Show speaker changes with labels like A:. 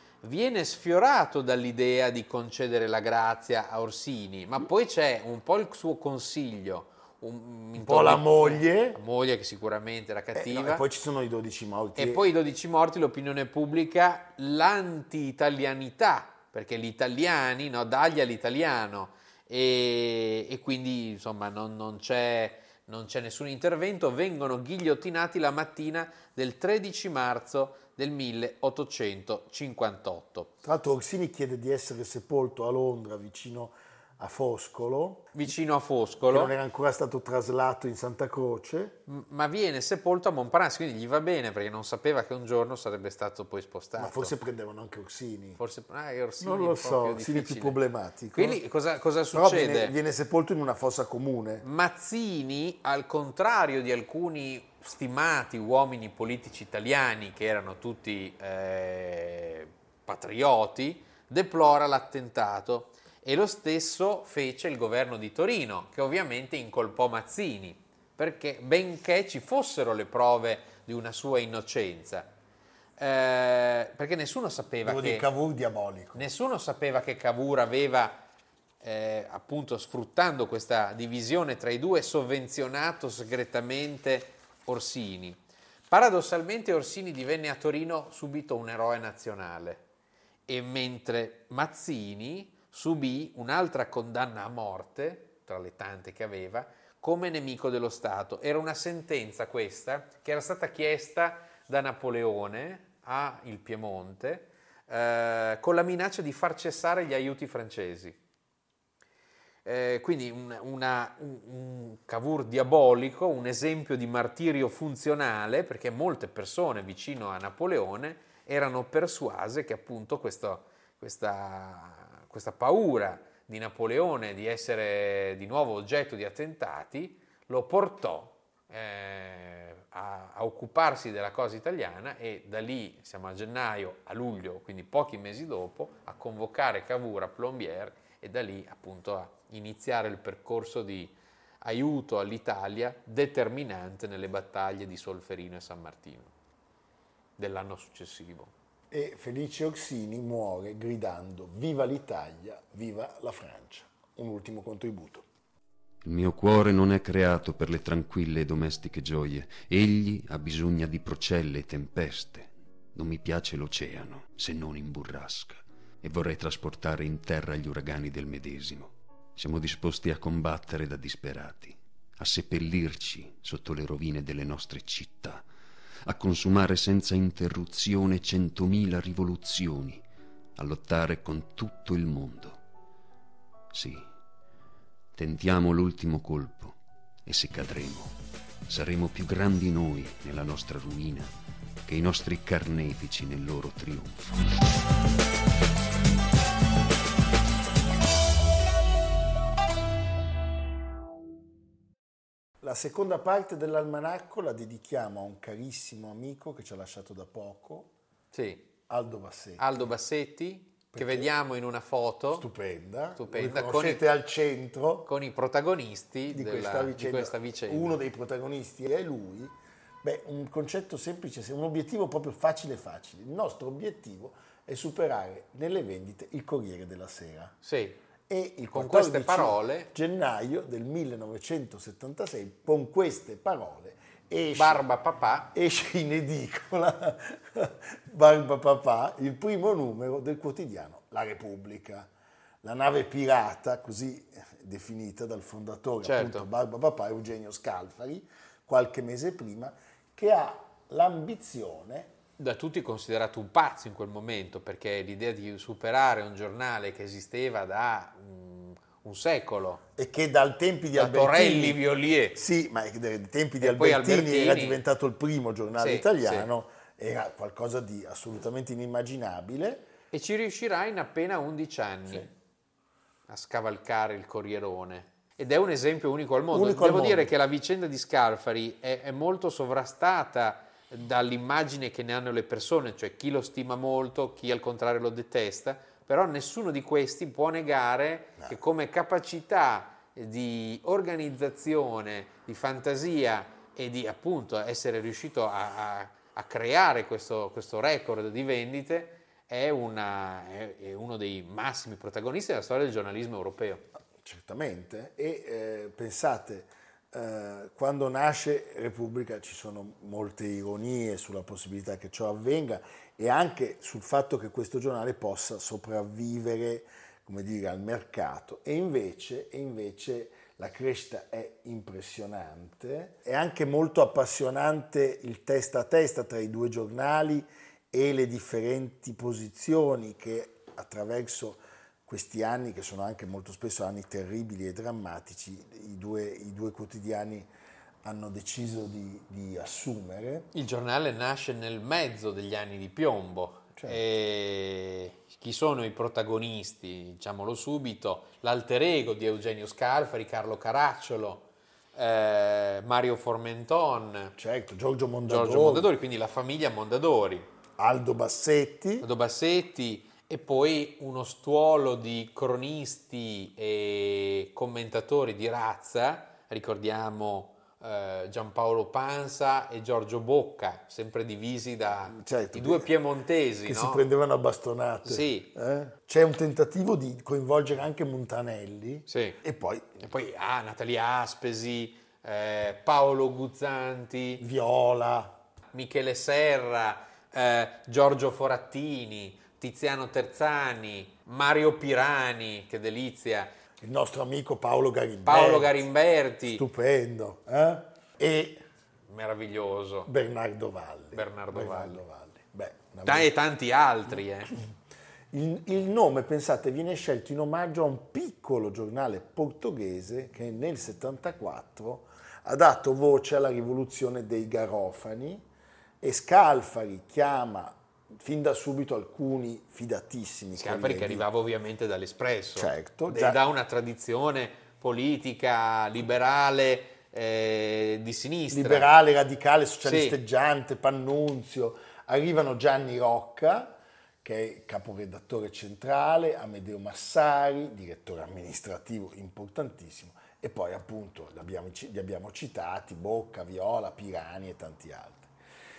A: viene sfiorato dall'idea di concedere la grazia a Orsini, ma poi c'è un po' il suo consiglio, un,
B: Un po' la moglie.
A: la moglie che sicuramente era
B: Eh, no,
A: cattiva.
B: e poi ci sono i 12 morti.
A: E poi i 12 morti, l'opinione pubblica, l'anti-italianità, perché gli italiani, no, dagli all'italiano, e, e quindi insomma non, non c'è non c'è nessun intervento, vengono ghigliottinati la mattina del 13 marzo del 1858.
B: Tra l'altro Orsini chiede di essere sepolto a Londra, vicino a Foscolo,
A: Vicino a
B: che non
A: Foscolo,
B: era ancora stato traslato in Santa Croce.
A: m- ma viene sepolto a Montparnasse, quindi gli va bene perché non sapeva che un giorno sarebbe stato poi spostato.
B: Ma forse prendevano anche Orsini.
A: Forse- ah, è Certo. Orsini
B: non
A: un
B: lo
A: po'
B: so,
A: più
B: Orsini è più
A: difficile.
B: problematico.
A: Quindi cosa, cosa
B: Però
A: succede?
B: viene, viene sepolto in una fossa comune.
A: Mazzini, al contrario di alcuni stimati uomini politici italiani che erano tutti eh, patrioti, deplora l'attentato e lo stesso fece il governo di Torino, che ovviamente incolpò Mazzini, perché benché ci fossero le prove di una sua innocenza, eh, perché nessuno sapeva
B: Devo
A: che...
B: dire Cavour diabolico.
A: Nessuno sapeva che Cavour aveva, eh, appunto sfruttando questa divisione tra i due, sovvenzionato segretamente Orsini. Paradossalmente Orsini divenne a Torino subito un eroe nazionale e mentre Mazzini subì un'altra condanna a morte, tra le tante che aveva, come nemico dello Stato. Era una sentenza questa che era stata chiesta da Napoleone a il Piemonte eh, con la minaccia di far cessare gli aiuti francesi. Eh, quindi un, una- un- un Cavour diabolico, un esempio di martirio funzionale, perché molte persone vicino a Napoleone erano persuase che appunto questo- questa, questa paura di Napoleone di essere di nuovo oggetto di attentati lo portò eh, a, a occuparsi della cosa italiana e da lì siamo a gennaio, a luglio, quindi pochi mesi dopo, a convocare Cavour a Plombier e da lì appunto a iniziare il percorso di aiuto all'Italia determinante nelle battaglie di Solferino e San Martino dell'anno successivo.
B: E Felice Orsini muore gridando Viva l'Italia, viva la Francia. Un ultimo contributo.
C: Il mio cuore non è creato per le tranquille e domestiche gioie. Egli ha bisogno di procelle e tempeste. Non mi piace l'oceano, se non in burrasca, e vorrei trasportare in terra gli uragani del medesimo. Siamo disposti a combattere da disperati, a seppellirci sotto le rovine delle nostre città, a consumare senza interruzione centomila rivoluzioni, a lottare con tutto il mondo. Sì, Tentiamo l'ultimo colpo e se cadremo saremo più grandi noi nella nostra ruina che i nostri carnefici nel loro trionfo.
B: La seconda parte dell'almanacco la dedichiamo a un carissimo amico che ci ha lasciato da poco,
A: Sì,
B: Aldo Bassetti.
A: Aldo Bassetti, che vediamo in una foto
B: Stupenda.
A: Stupenda,
B: Lo
A: con
B: conoscete
A: i-
B: al centro
A: con i protagonisti
B: di,
A: della-
B: questa vicenda.
A: questa vicenda.
B: Uno dei protagonisti è lui. Beh, un concetto semplice, se- un obiettivo proprio facile facile. Il nostro obiettivo è superare nelle vendite il Corriere della Sera.
A: Sì,
B: E il
A: Con
B: 14
A: queste parole-
B: gennaio del 1976, con queste parole, esce,
A: Barba Papà,
B: esce in edicola Barba Papà, il primo numero del quotidiano La Repubblica. La nave pirata, così eh, definita dal fondatore
A: Certo.
B: appunto Barba Papà, Eugenio Scalfari, qualche mese prima, che ha l'ambizione
A: da tutti considerato un pazzo in quel momento, perché l'idea di superare un giornale che esisteva da mm, un secolo,
B: e che dal tempi di
A: da Torelli,
B: Albertini
A: Violier,
B: Sì, ma dai tempi di
A: E poi
B: Albertini,
A: Albertini.
B: era diventato il primo giornale
A: Sì,
B: italiano, era qualcosa di assolutamente inimmaginabile.
A: e ci riuscirà in appena 11 anni a scavalcare il Corrierone. Ed è un esempio unico al mondo.
B: Unico al
A: Devo
B: mondo.
A: dire che la vicenda di Scarfari è, è molto sovrastata dall'immagine che ne hanno le persone, cioè chi lo stima molto, chi al contrario lo detesta, però nessuno di questi può negare che come capacità di organizzazione, di fantasia e di appunto essere riuscito a, a- a creare questo, questo record di vendite è, una- è- è uno dei massimi protagonisti della storia del giornalismo europeo.
B: Certamente, e eh, pensate, eh, quando nasce Repubblica ci sono molte ironie sulla possibilità che ciò avvenga e anche sul fatto che questo giornale possa sopravvivere, come dire, al mercato. E invece, e invece La crescita è impressionante, è anche molto appassionante il testa a testa tra i due giornali e le differenti posizioni che attraverso questi anni, che sono anche molto spesso anni terribili e drammatici, i due, i due quotidiani hanno deciso di, di assumere.
A: Il giornale nasce nel mezzo degli anni di piombo.
B: Certo.
A: E chi sono i protagonisti? Diciamolo subito: l'alter ego di Eugenio Scarfari, Carlo Caracciolo, eh, Mario Formenton,
B: Certo, Giorgio Mondadori,
A: Giorgio Mondadori, quindi la famiglia Mondadori.
B: Aldo Bassetti,
A: Aldo Bassetti e poi uno stuolo di cronisti e commentatori di razza, ricordiamo eh, Giampaolo Pansa e Giorgio Bocca, sempre divisi da
B: Certo,
A: i due piemontesi,
B: che
A: no?
B: si prendevano a bastonate.
A: Sì.
B: Eh? C'è un tentativo di coinvolgere anche Montanelli
A: Sì.
B: e poi
A: E poi ah, Natalia Aspesi, eh, Paolo Guzzanti,
B: Viola.
A: Michele Serra, eh, Giorgio Forattini, Tiziano Terzani, Mario Pirani, che delizia,
B: il nostro amico Paolo Garimberti.
A: Paolo Garimberti,
B: Stupendo. eh? E
A: meraviglioso,
B: Bernardo Valli.
A: Bernardo
B: Valli. Beh, una
A: Ta- e tanti altri. eh.
B: Il, il nome, pensate, viene scelto in omaggio a un piccolo giornale portoghese che nel 74 ha dato voce alla rivoluzione dei garofani e Scalfari chiama fin da subito alcuni fidatissimi
A: Scalfari che
B: colleghi.
A: arrivava ovviamente dall'Espresso,
B: Certo,
A: de-
B: già.
A: da una tradizione politica liberale eh, di sinistra.
B: liberale, radicale, socialisteggiante, Pannunzio. Arrivano Gianni Rocca, che è il caporedattore centrale, Amedeo Massari, direttore amministrativo importantissimo, e poi appunto li abbiamo, ci- li abbiamo citati, Bocca, Viola, Pirani e tanti altri.